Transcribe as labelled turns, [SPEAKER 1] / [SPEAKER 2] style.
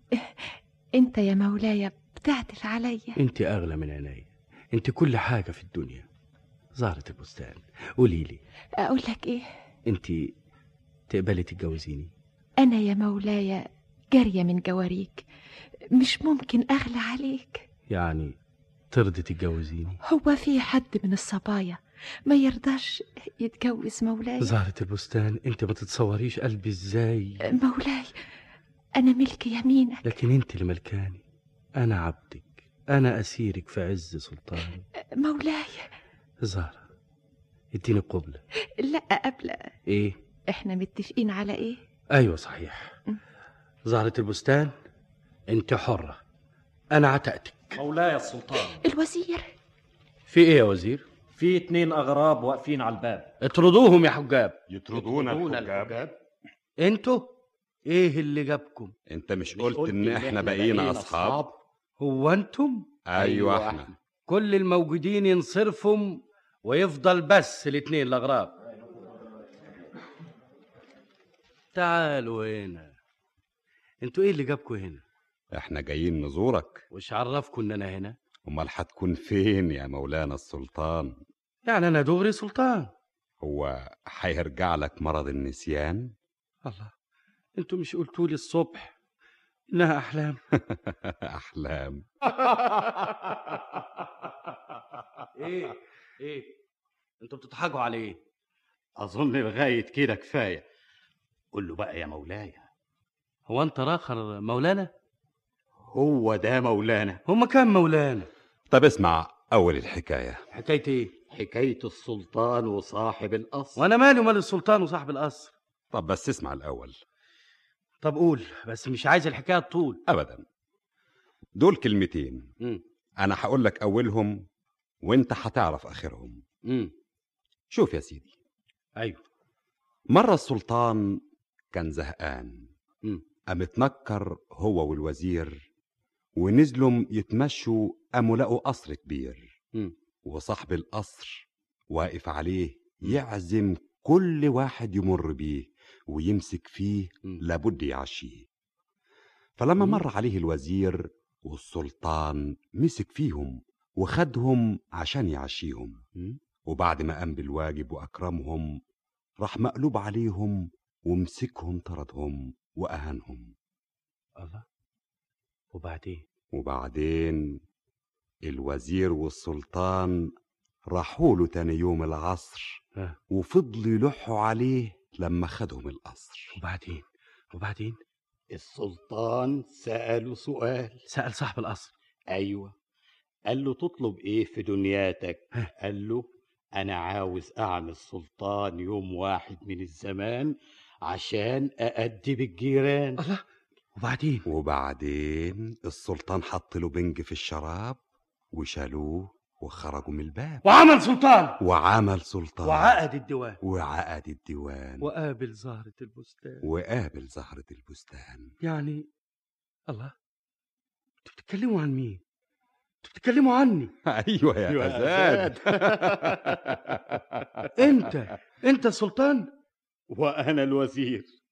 [SPEAKER 1] انت إيه، يا مولاي بتعطف عليا
[SPEAKER 2] انت اغلى من عينيا انت كل حاجه في الدنيا زهره البستان قولي لي
[SPEAKER 1] اقول لك ايه
[SPEAKER 2] انت تقبلي تتجوزيني
[SPEAKER 1] انا يا مولاي جاريه من جواريك مش ممكن اغلى عليك
[SPEAKER 2] يعني ترضي تتجوزيني
[SPEAKER 1] هو في حد من الصبايا ما يرضاش يتجوز مولاي
[SPEAKER 2] زهرة البستان انت ما تتصوريش قلبي ازاي
[SPEAKER 1] إيه. مولاي انا ملك يمينك
[SPEAKER 2] لكن انت اللي ملكاني انا عبدك انا اسيرك في عز سلطاني
[SPEAKER 1] مولاي
[SPEAKER 2] زهرة اديني قبلة
[SPEAKER 1] لا قبل
[SPEAKER 2] ايه
[SPEAKER 1] احنا متفقين على ايه
[SPEAKER 2] ايوه صحيح زهرة البستان انت حرة انا عتقتك
[SPEAKER 3] مولاي السلطان
[SPEAKER 1] الوزير
[SPEAKER 2] في ايه يا وزير
[SPEAKER 3] في اتنين اغراب واقفين على الباب
[SPEAKER 2] اطردوهم يا حجاب
[SPEAKER 4] يطردونا الحجاب
[SPEAKER 2] انتوا ايه اللي جابكم
[SPEAKER 4] انت مش قلت ان احنا بقينا اصحاب
[SPEAKER 2] هو انتم
[SPEAKER 3] أيوة.
[SPEAKER 4] ايوه احنا
[SPEAKER 2] كل الموجودين ينصرفهم ويفضل بس الاتنين الاغراب تعالوا هنا انتوا ايه اللي جابكم هنا
[SPEAKER 4] احنا جايين نزورك
[SPEAKER 2] وش عرفكم ان انا هنا
[SPEAKER 4] امال هتكون فين يا مولانا السلطان
[SPEAKER 2] يعني انا دغري سلطان
[SPEAKER 4] هو هيرجع لك مرض النسيان
[SPEAKER 2] الله انتوا مش قلتوا لي الصبح انها احلام
[SPEAKER 4] احلام
[SPEAKER 3] ايه ايه
[SPEAKER 2] إيه؟
[SPEAKER 3] انتوا بتضحكوا على ايه
[SPEAKER 5] أظن لغاية كده كفاية قول له بقى يا مولاي
[SPEAKER 2] هو انت راخر مولانا
[SPEAKER 5] هو ده مولانا
[SPEAKER 2] هما كام مولانا
[SPEAKER 4] طب اسمع اول الحكايه
[SPEAKER 2] حكايه ايه
[SPEAKER 5] حكاية السلطان وصاحب القصر
[SPEAKER 2] وانا مالي ومال السلطان وصاحب القصر
[SPEAKER 4] طب بس اسمع الاول
[SPEAKER 2] طب قول بس مش عايز الحكايه طول
[SPEAKER 4] ابدا دول كلمتين
[SPEAKER 2] مم.
[SPEAKER 4] انا هقول لك اولهم وانت هتعرف اخرهم
[SPEAKER 2] امم
[SPEAKER 4] شوف يا سيدي
[SPEAKER 2] ايوه
[SPEAKER 4] مره السلطان كان زهقان
[SPEAKER 2] مم.
[SPEAKER 4] قام اتنكر هو والوزير ونزلوا يتمشوا قاموا لقوا قصر كبير
[SPEAKER 2] مم.
[SPEAKER 4] وصاحب القصر واقف عليه يعزم كل واحد يمر بيه ويمسك فيه لابد يعشيه فلما مر عليه الوزير والسلطان مسك فيهم وخدهم عشان يعشيهم
[SPEAKER 6] 음.
[SPEAKER 4] وبعد ما قام بالواجب وأكرمهم راح مقلوب عليهم ومسكهم طردهم وأهانهم
[SPEAKER 2] الله وبعدين
[SPEAKER 4] وبعدين الوزير والسلطان راحوا له تاني يوم العصر
[SPEAKER 2] ها
[SPEAKER 4] وفضلوا يلحوا عليه لما خدهم القصر
[SPEAKER 2] وبعدين وبعدين
[SPEAKER 5] السلطان سأله سؤال
[SPEAKER 2] سأل صاحب القصر
[SPEAKER 5] أيوة قال له تطلب إيه في دنياتك قال له أنا عاوز أعمل سلطان يوم واحد من الزمان عشان أأدب الجيران
[SPEAKER 2] الله وبعدين
[SPEAKER 4] وبعدين السلطان حط له بنج في الشراب وشالوه وخرجوا من الباب
[SPEAKER 2] وعمل سلطان
[SPEAKER 4] وعمل
[SPEAKER 5] طيب.
[SPEAKER 4] سلطان
[SPEAKER 2] وعقد الديوان
[SPEAKER 4] وعقد الديوان
[SPEAKER 2] وقابل زهرة البستان
[SPEAKER 4] وقابل زهرة البستان
[SPEAKER 2] يعني الله انتوا بتتكلموا عن مين انتوا بتتكلموا عني
[SPEAKER 5] أيوه
[SPEAKER 4] ايوه يا
[SPEAKER 2] أيوة يا
[SPEAKER 4] أزاد
[SPEAKER 2] انت انت سلطان
[SPEAKER 5] وأنا الوزير